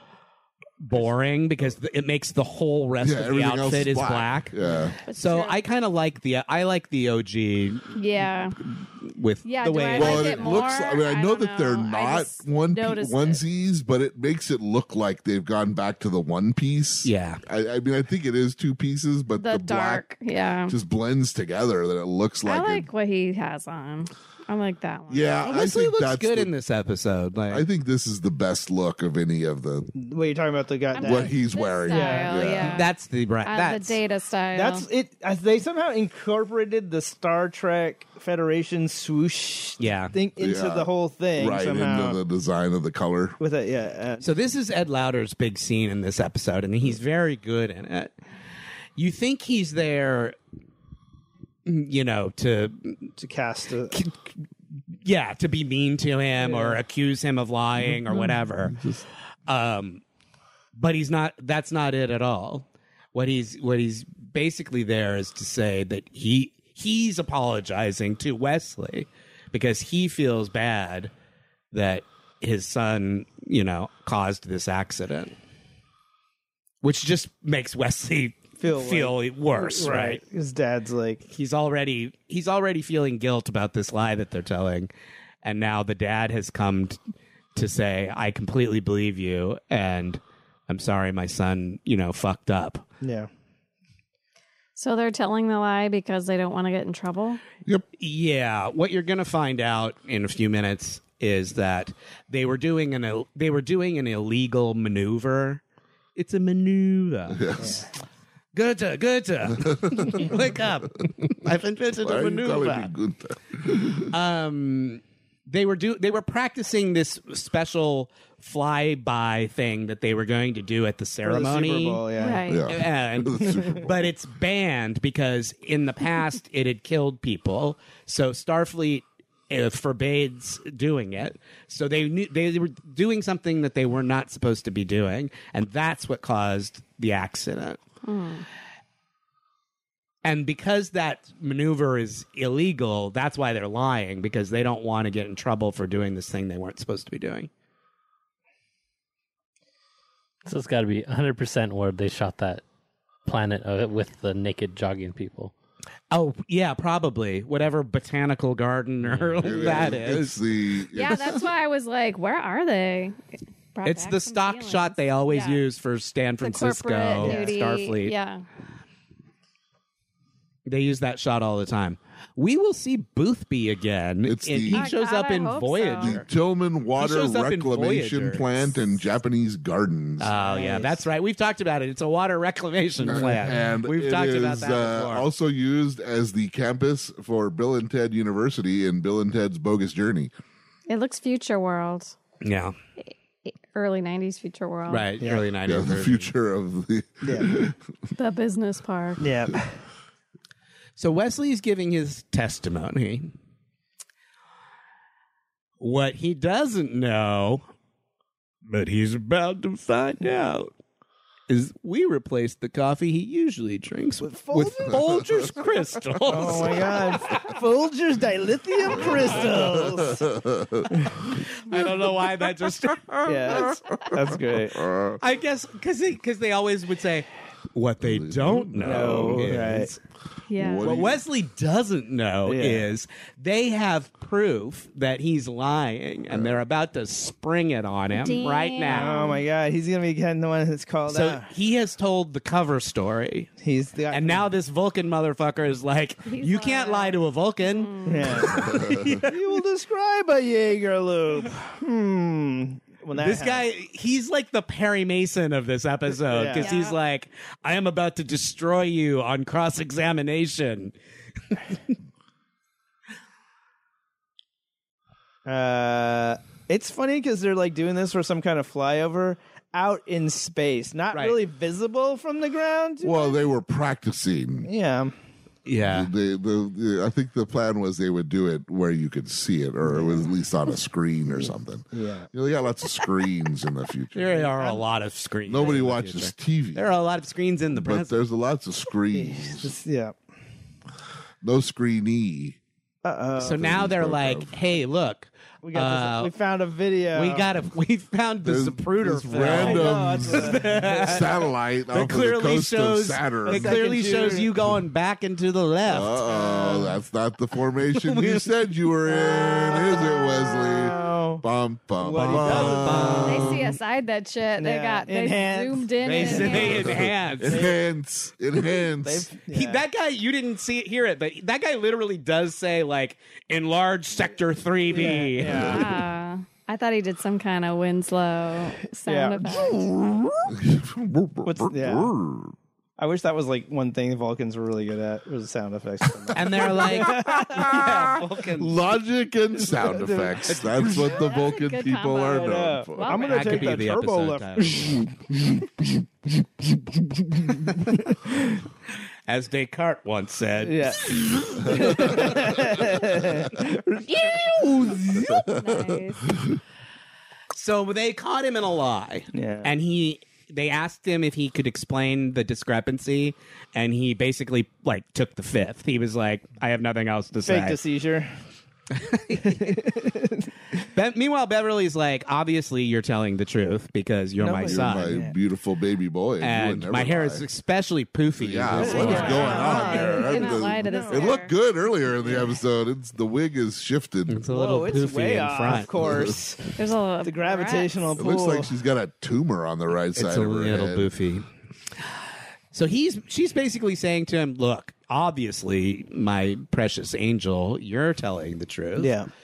boring because th- it makes the whole rest yeah, of the everything else outfit is is black. Yeah, So Sure. I kind of like the I like the OG Yeah. with Yeah, the do way I well, like and it it looks. I mean, more? I I know don't that they're know. I not just one pe- noticed it. onesies, but it makes it look like they've gone back to the one piece. yeah. I, I mean, I think it is two pieces, but the, The, dark. black Yeah. just blends together. That it looks like. I it- like what he has on. I like that one. yeah, I Wesley think looks that's good the- in this episode. Like I think this is the best look of any of the What you're talking about, the guy. I'm that- what he's This wearing. style, yeah. that's the right. Uh, That's the data style. That's it. as They somehow incorporated the Star Trek Federation swoosh Yeah. thing into Yeah. the whole thing Right somehow. into the design of the color. With it, yeah. Uh, So this is Ed Lauder's big scene in this episode, and he's very good in it. You think he's there, you know, to to cast a, yeah, to be mean to him or Yeah. accuse him of lying or No, whatever. Just- Um, but he's not. That's not it at all. What he's what he's basically there is to say that he he's apologizing to Wesley because he feels bad that his son, you know, caused this accident, which just makes Wesley feel feel worse, right? His dad's like he's already he's already feeling guilt about this lie that they're telling and now the dad has come t- to say i completely believe you and i'm sorry my son you know fucked up Yeah. So they're telling the lie because they don't want to get in trouble. Yep. Yeah. What you're gonna find out in a few minutes is that they were doing an Ill- they were doing an illegal maneuver. It's a maneuver. Yes. Goethe, Goethe, wake up! I've invented Why a are you maneuver. calling me Gunther? um they were do they were practicing this special flyby thing that they were going to do at the ceremony Super Bowl, yeah. Right. And- but it's banned because in the past it had killed people so starfleet uh, forbids doing it so they knew they were doing something that they were not supposed to be doing and that's what caused the accident and because that maneuver is illegal, that's why they're lying because they don't want to get in trouble for doing this thing they weren't supposed to be doing. So it's got to be 100% where they shot that planet uh, with the naked jogging people. Oh, yeah, probably. Whatever botanical garden or that It's is. the Yeah, that's why I was like, where are they? Brought It's back the some stock feelings. shot they always Yeah. use for San The Francisco corporate and nudie- Starfleet. Yeah. They use that shot all the time. We will see Boothby again. It's and the- he My shows God, up I in hope so. Voyager. the Tillman Water shows up in Reclamation Voyager. Plant and Japanese Gardens. Oh yeah, that's right. We've talked about it. It's a water reclamation plant. and We've it talked about is, that uh, before. also used as the campus for Bill and Ted University in Bill and Ted's Bogus Journey. uh, It looks future world, yeah, early 90s future world. right. Early Yeah, nineties. the future of the The business park. Yeah. So Wesley's giving his testimony. What he doesn't know, but he's about to find out, is we replaced the coffee he usually drinks with, with Folgers crystals. Oh my god. Folgers dilithium crystals. I don't know why that just. Yeah, that's, that's great. Oh I guess because they, 'cause they always would say what they don't know No, is. Yeah. What What do you- Wesley doesn't know Yeah. is they have proof that he's lying and they're about to spring it on him right now. Oh my god, he's gonna be getting the one that's called So out. he has told the cover story. He's the And now this Vulcan motherfucker is like, you can't lie to a Vulcan. Yeah. you will describe a Jaeger loop. Hmm. When that This happens- guy, he's like the Perry Mason of this episode Yeah. because he's Yeah. like, I am about to destroy you on cross examination. Uh, it's funny because they're like doing this for some kind of flyover out in space, not Right. really visible from the ground. well, they were practicing. yeah. Yeah. They, the, the, I think the plan was they would do it where you could see it, or it was at least on a screen or something. Yeah. You know, they got lots of screens in the future. There are a lot of screens. Nobody in the watches future. TV, There are a lot of screens in the but uh, present. there's lots of screens. Just- yeah. No screeny. Uh So now they're sort like, of. "Hey, look, We got. uh, this, we found a video. we got a, we found the There's this Zapruder film. I know, random it's a- satellite That off of the clearly coast shows. of Saturn. It clearly Second Uh, shows you going back and to the left. Uh-oh, that's not the formation you said you were in, is it, Wesley? Wow. Bum, bum, What he bum. They CSI'd that shit. They Yeah. got they Enhanced. zoomed in. they and say enhanced. enhance. Enhance. Enhance. They've- He, yeah. that guy, you didn't see hear it, but that guy literally does say like, "Enlarge sector three B." Ah. I thought he did some kind of Winslow sound Yeah. effect. What's- yeah. I wish that was like one thing Vulcans were really good at was sound effects. And they're like, yeah, Vulcan. Logic and sound effects. That's what the Vulcan good people combo. are I known know. for. Well, I'm gonna That take that turbo lift. title. as Descartes once said. Yeah. So they caught him in a lie. Yeah. And he they asked him if he could explain the discrepancy and he basically like took the fifth. He was like, I have nothing else to Faked say. a seizure. Be- meanwhile, Beverly's like, obviously you're telling the truth because you're my You're son. my beautiful baby boy. and you would and never my hair lie. is especially poofy. Yeah, This what's one. going on there? You cannot Everything- lie to this It looked good earlier in the episode. It's the wig is shifted. It's a little Whoa, it's poofy way in off front. course. There's a The gravitational It pull. looks like she's got a tumor on the right side It's a of her little head. boofy. So he's she's basically saying to him, "Look, obviously, my precious angel, you're telling the truth. Yeah.